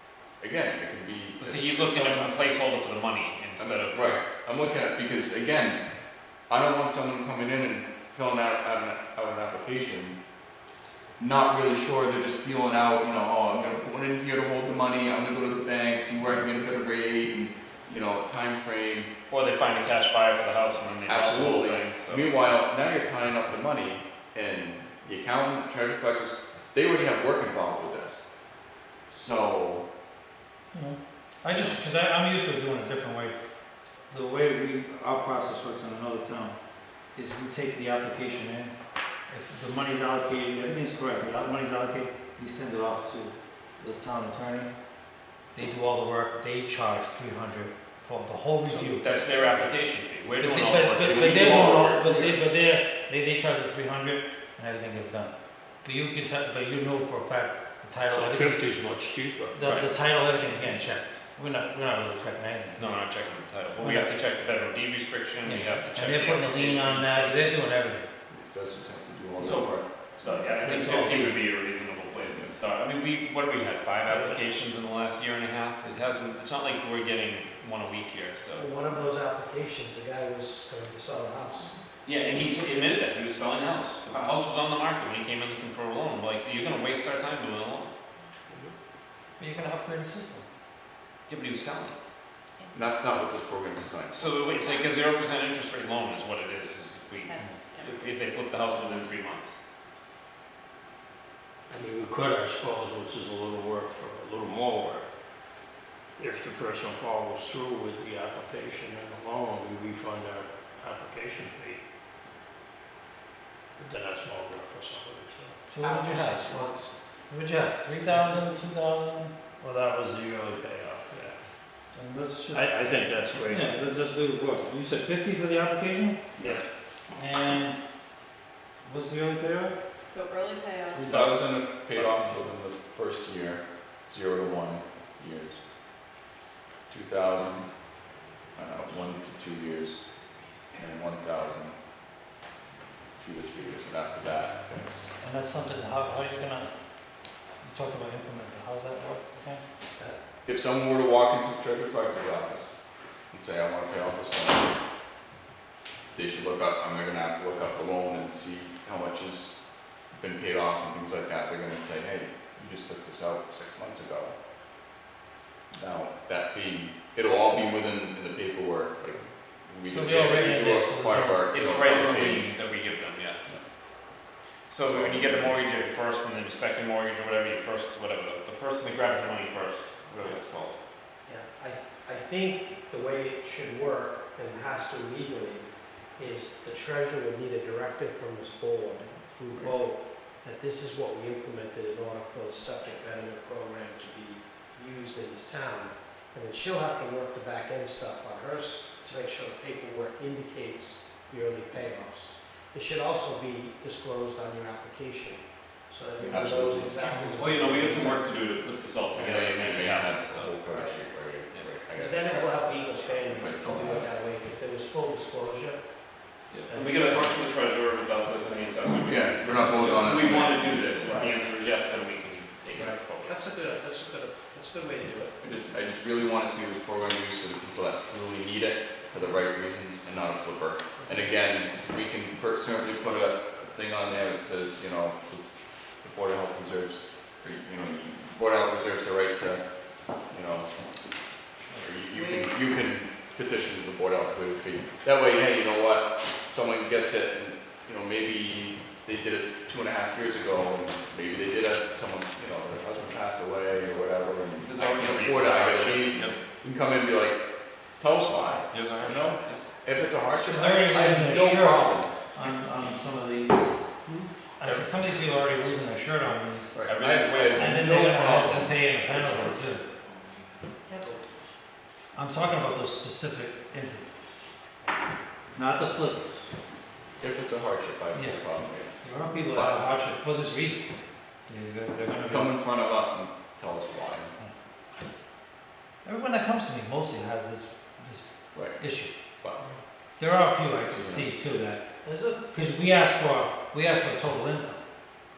Again, it can be. So he's looking at a placeholder for the money instead of. Right, I'm looking at, because again, I don't want someone coming in and filling out, out an, out an application, not really sure, they're just feeling out, you know, oh, I'm gonna put one in here to hold the money, I'm gonna go to the bank, see where I can get a better rate, and, you know, time frame. Or they find a cash buyer for the house and then they drop the whole Absolutely. thing, so. Meanwhile, now you're tying up the money, and the accountant, the treasurer collectors, they already have work involved with this. So, Mhm. I just, because I'm used to doing it a different way. The way we, our process works in another town is we take the application in. If the money's allocated, everything's correct, the money's allocated, we send it off to the town attorney. They do all the work, they charge three hundred for the whole So review. That's their application fee, we're But, doing all the but, work. but so they we don't do all the know, work. but they, but they're, they, they charge the three hundred and everything is done. But you can tell, but you know for a fact, the title, So everything's fifty is much cheaper. the, the title, everything's getting checked. We're not, we're not really checking anything. No, we're not checking the title, but we have to check the federal deed restriction, we have to check. And the they're putting a lien on application. that, they're doing everything. the assessors have to do all So- the work. So, yeah, I think That's all. fifty would be a reasonable place to start, I mean, we, what do we have, five applications in the last year and a half? It hasn't, it's not like we're getting one a week here, so. Well, One of those applications, the guy was going to sell a house. Yeah, and he admitted that, he was selling the house, the house was on the market when he came in looking for a loan, like, you're gonna waste our time doing a loan. But you're gonna upgrade the system. Yeah, but he was selling. And that's not what this program is designed. So wait, it's like a zero percent interest rate loan is what it is, is if we, That's, yeah. if, if they flip the house within three months. I mean, we could, I suppose, which is a little work for, a little more work. If the person follows through with the application and the loan, we refund our application fee. But then that's more work for somebody, so. So what would After you six have? months, What would you have, three thousand, two thousand? Well, that was the early payoff, yeah. And let's just, I, I think that's great. yeah, let's just do the work. You said fifty for the application Yeah. and what's the early payoff? So early payoff, Three thousand paid off within the first year, zero to one years. Two thousand, uh, one to two years, and one thousand, two to three years, and after that, it's, And that's something, how, how are you gonna, you talked about implementing, how's that work, okay? if someone were to walk into the treasurer collector's office and say, I wanna pay off this loan, they should look up, I'm gonna have to look up the loan and see how much has been paid off and things like that, they're gonna say, hey, you just took this out six months ago. Now, that fee, it'll all be within, in the paperwork, like, we So do, we they're already do in there, so a it's part of our, you It's know, right in our the page. range that we give them, yeah. So when you get the mortgage, your first and then your second mortgage or whatever, your first, whatever, the- the person that grabs the money first, whatever that's called. yeah, I, I think the way it should work and has to legally is the treasurer will need a directive from this board through vote that this is what we implemented in order for the septic betterment program to be used in this town. And then she'll have to work the back end stuff on hers to make sure the paperwork indicates the early payoffs. It should also be disclosed on your application, so that everyone knows Absolutely. exactly. Well, you know, we have some work to do to put this all And together, they and may we not have, have the so. whole cover sheet, right, right, I gotta Because then it check. will help Eagles fans If I to still do have it that way, because there was full disclosure. Yeah. And we gotta talk to the treasurer about this and the assessor. We- Yeah, we're not voting on it We tonight. wanna do this, if the answer is yes, then we can take it forward. That's a good, that's a good, that's a good way to do it. I just, I just really want to see the program used for the people that truly need it, for the right reasons, and not a flipper. And again, we can per- certainly put a thing on there that says, you know, the Board of Health reserves, or, you know, the Board of Health reserves the right to, you know, or you- you can, you can petition the Board of Health to waive the fee. That way, hey, you know what, someone gets it, and, you know, maybe they did it two and a half years ago, and maybe they did it, someone, you know, their husband passed away or whatever, and There's I already a can't reason afford it, I why it gotta should- leave. Yep. You can come in and be like, tell us why. Yes, You I have. know, if it's a hardship, I Larry, I I'm have no sure. problem. On, on some of these, Hmm? I said, some of these people are already losing their shirt on these. Right. Everything's I have- I have And then no they're gonna have problem. to pay a penalty too. Yeah, but I'm talking about those specific instances. Not the flippers. If it's a hardship, I have no Yeah. problem with There are people that have hardship for this reason. They- They're, they're gonna it. be- Come in front of us and tell us why. everyone that comes to me mostly has this, this Right, issue. but There are a few I can see too that, There's a because we ask for, we ask for total income.